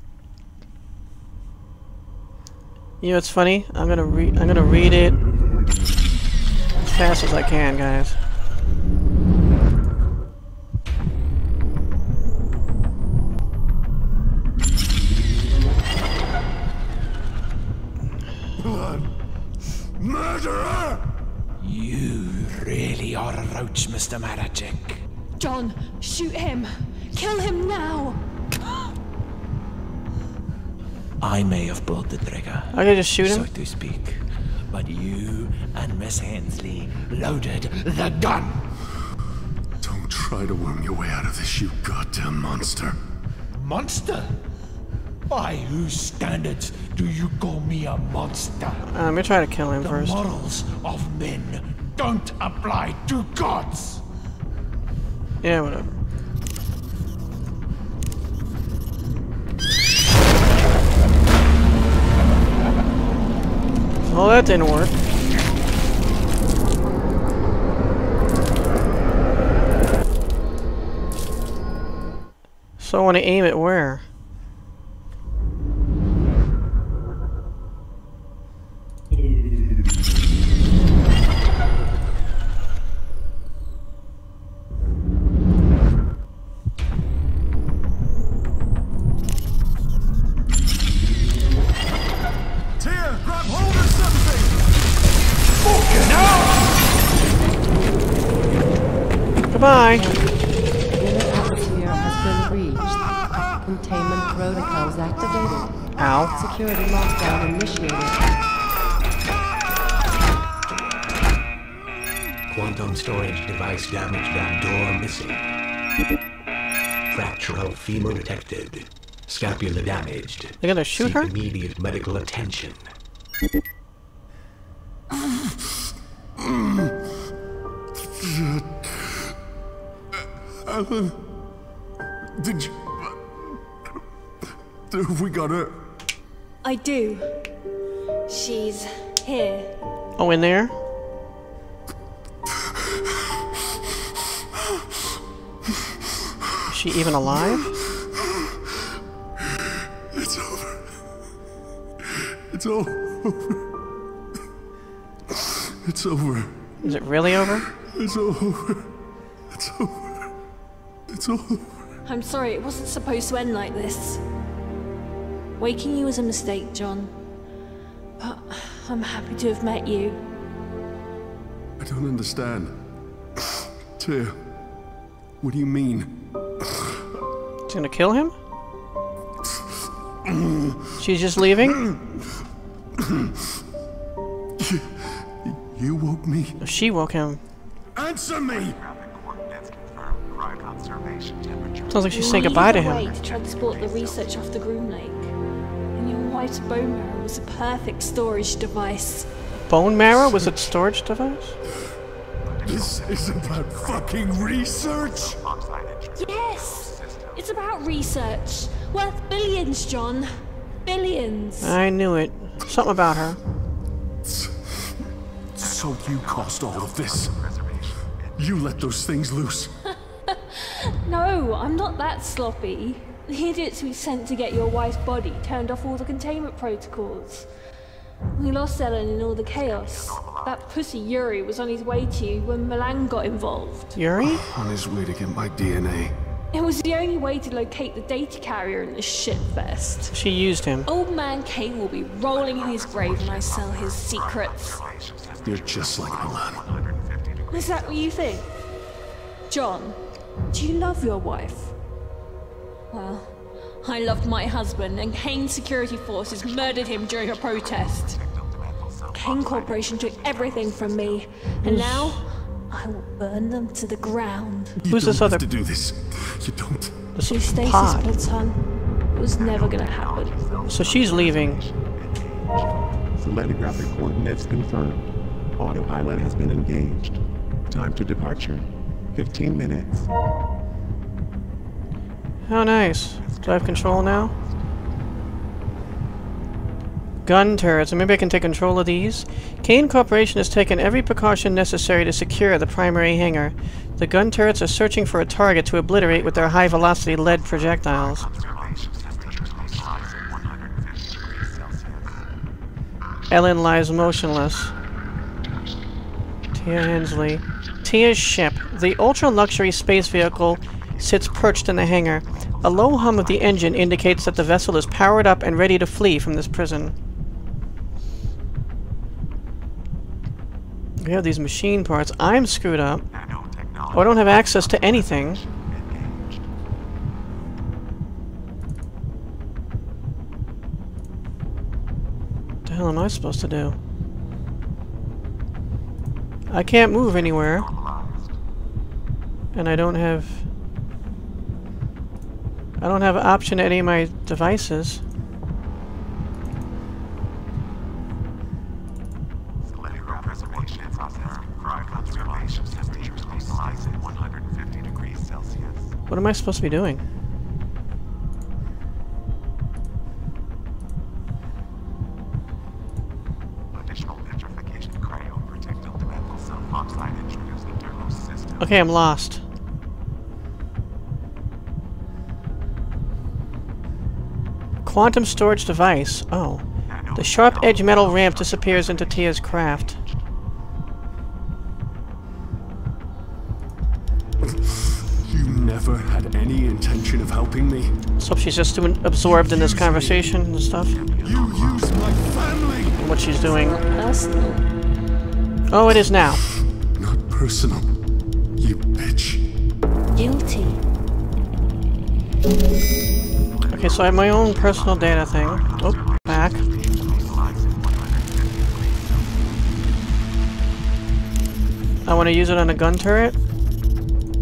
You know, it's funny. I'm gonna read. I'm gonna read it fast as I can, guys. Blood! Murderer! You really are a roach, Mr. Maracheck. John, shoot him! Kill him now! I may have pulled the trigger, I could just shoot him? so to speak. But you and Miss Hensley loaded the gun. Don't try to worm your way out of this, you goddamn monster. Monster? By whose standards do you call me a monster? Uh, let me try to kill him The first. morals of men don't apply to gods. Yeah, whatever. Well, that didn't work. So I want to aim it where? Goodbye. Containment protocols activated. Ow. Security lockdown initiated. Quantum storage device damaged and door missing. Fractural femur detected. Scapula damaged. They're gonna shoot Seek her? immediate medical attention. Alan, did you... Have we got her? I do. She's here. Oh, in there? Is she even alive? It's over. It's all over. It's over. Is it really over? It's over. It's over. It's over. I'm sorry, it wasn't supposed to end like this. Waking you was a mistake, John. But I'm happy to have met you. I don't understand. Te'ah, what do you mean? She's gonna kill him? She's just leaving? You woke me. She woke him. Answer me! Sounds like she's saying goodbye to him. to transport the research off the Groom Lake. And your white bone marrow was a perfect storage device. Bone marrow was a storage device? This is about fucking research! Yes! It's about research. Worth billions, John. Billions. I knew it. Something about her. So you caused all of this. You let those things loose. No, I'm not that sloppy. The idiots we sent to get your wife's body turned off all the containment protocols. We lost Ellen in all the chaos. That pussy Yuri was on his way to you when Malan got involved. Yuri? On his way to get my DNA. It was the only way to locate the data carrier in this shitfest. She used him. Old man Kane will be rolling in his grave when I sell his secrets. You're just like Malan. Is that what you think? John, do you love your wife? Well, I loved my husband, and Kane Security Forces murdered him during a protest. Kane Corporation took everything from me, and now I will burn them to the ground. You Who's don't this have other- to do this. You don't. This Your stasis pod. pod, son. It was never gonna happen. So she's leaving. Selenographic coordinates confirmed. Autopilot has been engaged. Time to departure. 15 minutes. How nice. Do I have control now? Gun turrets. Maybe I can take control of these? Kane Corporation has taken every precaution necessary to secure the primary hangar. The gun turrets are searching for a target to obliterate with their high-velocity lead projectiles. Ellen lies motionless. Te'ah Hensley. Te'ah's ship. The ultra-luxury space vehicle sits perched in the hangar. A low hum of the engine indicates that the vessel is powered up and ready to flee from this prison. We have these machine parts. I'm screwed up. Oh, I don't have access to anything. What the hell am I supposed to do? I can't move anywhere. And I don't have... I don't have an option to any of my devices. What am I supposed to be doing? Okay, I'm lost. Quantum storage device. Oh. The sharp edge metal ramp disappears into Te'ah's craft. You never had any intention of helping me. So she's just doing, absorbed in this conversation and stuff. You used my family! and What she's doing. Personal. Oh, it is now. Not personal. You bitch. Guilty. Okay, so I have my own personal data thing. Oh, back. I want to use it on a gun turret.